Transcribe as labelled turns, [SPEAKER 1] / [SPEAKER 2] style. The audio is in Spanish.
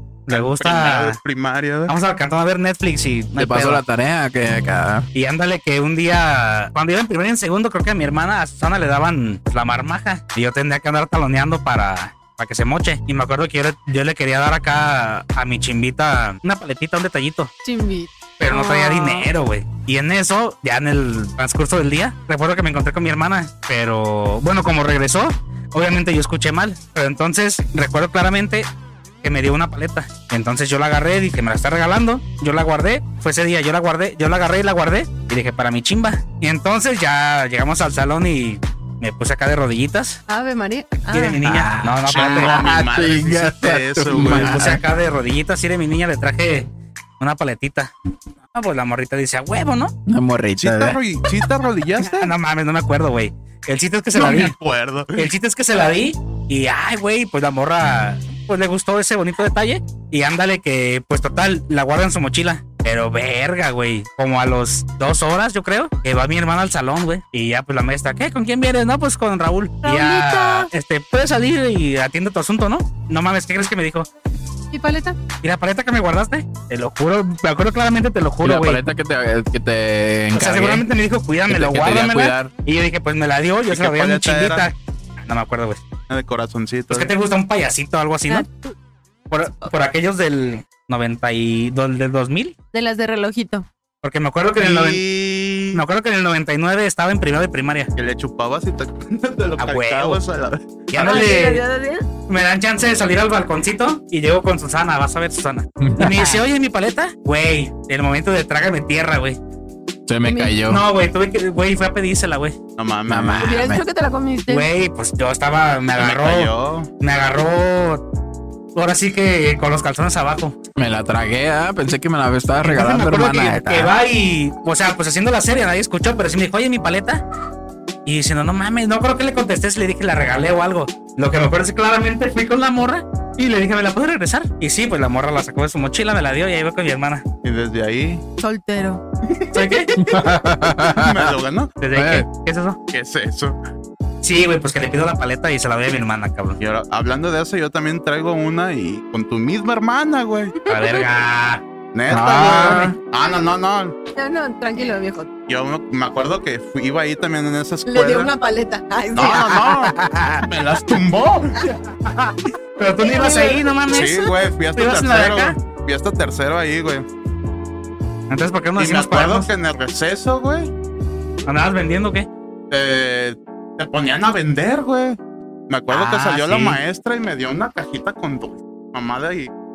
[SPEAKER 1] Le
[SPEAKER 2] Primaria,
[SPEAKER 1] gusta.
[SPEAKER 2] primaria, ¿eh?
[SPEAKER 1] Vamos al cantón a ver Netflix y. no hay
[SPEAKER 3] Te pasó
[SPEAKER 1] pedo.
[SPEAKER 3] la tarea que acá.
[SPEAKER 1] Y ándale que un día, cuando iba en primero y en segundo, creo que a mi hermana, a Susana, le daban la marmaja. Y yo tendría que andar taloneando para, para que se moche. Y me acuerdo que yo le, yo le quería dar acá a mi chimbita una paletita, un detallito.
[SPEAKER 4] Chimbi.
[SPEAKER 1] pero no
[SPEAKER 4] Ah.
[SPEAKER 1] traía dinero, güey. Y en eso, ya en el transcurso del día, recuerdo que me encontré con mi hermana, pero bueno, como regresó, obviamente yo escuché mal, pero entonces recuerdo claramente que me dio una paleta. Entonces yo la agarré, dije, me la está regalando, yo la guardé, fue ese día, yo la guardé, yo la agarré y la guardé, y dije, para mi chimba. Y entonces ya llegamos al salón y me puse acá de rodillitas.
[SPEAKER 4] Ave María. Ah,
[SPEAKER 1] Mire mi niña. no, no, espérate.
[SPEAKER 2] Chinga, mi madre,
[SPEAKER 3] Ah, chinga,
[SPEAKER 2] hiciste
[SPEAKER 3] tu
[SPEAKER 2] eso,
[SPEAKER 1] Me
[SPEAKER 2] güey.
[SPEAKER 3] madre.
[SPEAKER 1] puse acá de rodillitas, mire mi niña, le traje una paletita. Ah, pues la morrita dice, a huevo, ¿no?
[SPEAKER 3] Una
[SPEAKER 2] ¿Sí
[SPEAKER 3] morrita.
[SPEAKER 2] te
[SPEAKER 3] ¿verdad?
[SPEAKER 2] arro- sí te arrodillaste?
[SPEAKER 1] Ah, No mames, no me acuerdo, güey. El chiste es que se
[SPEAKER 2] No
[SPEAKER 1] la
[SPEAKER 2] me
[SPEAKER 1] di.
[SPEAKER 2] acuerdo.
[SPEAKER 1] El chiste es que se la di y, ay, güey, pues la morra, pues le gustó ese bonito detalle. Y ándale que, pues total, la guarda en su mochila. Pero verga, güey. Como a los dos horas, yo creo, que va mi hermana al salón, güey. Y ya, pues la maestra, ¿qué? ¿Con quién vienes? No, pues con Raúl. Y ya,
[SPEAKER 4] Raulito.
[SPEAKER 1] este, puedes salir y atiende tu asunto, ¿no? No mames, ¿qué crees que me dijo?
[SPEAKER 4] ¿Y paleta?
[SPEAKER 1] ¿Y la paleta que me guardaste? Te lo juro, me acuerdo claramente, te lo
[SPEAKER 3] Y
[SPEAKER 1] juro,
[SPEAKER 3] la
[SPEAKER 1] güey.
[SPEAKER 3] paleta que te, que te encargué.
[SPEAKER 1] O sea, seguramente me dijo,
[SPEAKER 3] que te-
[SPEAKER 1] cuídamelo,
[SPEAKER 3] que te iba a
[SPEAKER 1] guárdamela.
[SPEAKER 3] cuidar.
[SPEAKER 1] Y yo dije, pues me la dio, yo
[SPEAKER 2] ¿Y
[SPEAKER 1] se la
[SPEAKER 2] qué
[SPEAKER 1] doy a mi
[SPEAKER 2] paleta
[SPEAKER 1] chimbita. No me acuerdo, güey.
[SPEAKER 2] Ah, De corazoncito.
[SPEAKER 1] Es que te gusta un payasito o algo así, ¿no?
[SPEAKER 4] Ah, tú-
[SPEAKER 1] Por, por aquellos del 92, del 2000.
[SPEAKER 4] De las de relojito.
[SPEAKER 1] Porque me acuerdo que en el, noven-
[SPEAKER 2] Y-
[SPEAKER 1] me acuerdo que en el 99 estaba en primero de primaria.
[SPEAKER 2] Que le chupabas y te, te lo
[SPEAKER 1] A huevo.
[SPEAKER 2] cacabas a la-
[SPEAKER 1] Y
[SPEAKER 4] Ah,
[SPEAKER 1] ándale, me dan chance de salir al balconcito y llego con Susana. Vas a ver, Susana. Y me dice, oye, mi paleta. Güey, el momento de trágame tierra, güey.
[SPEAKER 3] Se me cayó.
[SPEAKER 1] No, güey, tuve que, güey, fue a pedírsela, güey.
[SPEAKER 2] No mames.
[SPEAKER 3] Mamá.
[SPEAKER 2] Se
[SPEAKER 4] Hubieras dicho que te la comiste.
[SPEAKER 1] Ah, Güey, pues yo estaba, me
[SPEAKER 2] me
[SPEAKER 1] agarró,
[SPEAKER 2] cayó.
[SPEAKER 1] me agarró. Ahora sí que con los calzones abajo.
[SPEAKER 3] Me la tragué, ah, pensé que me la estaba
[SPEAKER 1] Entonces
[SPEAKER 3] regalando,
[SPEAKER 1] me acuerdo
[SPEAKER 3] hermana.
[SPEAKER 1] Que, que
[SPEAKER 2] ¿eh?
[SPEAKER 1] va y, o sea, pues haciendo la serie, nadie escuchó, pero sí me dijo, oye, mi paleta. Y diciendo, no mames, no creo que le contesté si le dije la regalé o algo. Lo que me acuerdo es que claramente fui con la morra y le dije, ¿me la puedo regresar? Y sí, pues la morra la sacó de su mochila, me la dio y ahí va con mi hermana.
[SPEAKER 2] Y desde ahí
[SPEAKER 4] Soltero.
[SPEAKER 1] ¿Sabes qué?
[SPEAKER 2] me lo ganó.
[SPEAKER 1] Desde ahí,
[SPEAKER 3] Eh.
[SPEAKER 1] ¿qué, ¿Qué es eso?
[SPEAKER 2] ¿Qué es eso?
[SPEAKER 1] Sí, güey, pues que le pido la paleta y se la doy a mi hermana, cabrón.
[SPEAKER 2] Y ahora, hablando de eso, yo también traigo una y con tu misma hermana, güey.
[SPEAKER 1] A verga.
[SPEAKER 2] Neta,
[SPEAKER 3] Ah.
[SPEAKER 2] güey. Ah, no, no, no.
[SPEAKER 4] No, no, tranquilo, viejo.
[SPEAKER 2] Yo me- me acuerdo que fui- iba ahí también en esa escuela.
[SPEAKER 4] Le dio una paleta. Ay, sí.
[SPEAKER 2] No, no, no. Me las tumbó.
[SPEAKER 1] Pero tú no ibas ahí, no mames.
[SPEAKER 2] Sí, güey. Fui hasta
[SPEAKER 1] ¿Ibas en la de
[SPEAKER 2] tercero.
[SPEAKER 1] acá?
[SPEAKER 2] güey. Fui hasta tercero ahí, güey.
[SPEAKER 1] Entonces, ¿por qué no
[SPEAKER 2] Y me
[SPEAKER 1] hacíamos
[SPEAKER 2] acuerdo
[SPEAKER 1] cuadernos?
[SPEAKER 2] que en el receso, güey,
[SPEAKER 1] ¿Andabas vendiendo o qué?
[SPEAKER 2] te, te ponían a vender, güey. Me acuerdo que
[SPEAKER 1] Ah,
[SPEAKER 2] salió
[SPEAKER 1] sí.
[SPEAKER 2] la maestra y me dio una cajita con tu mamada y,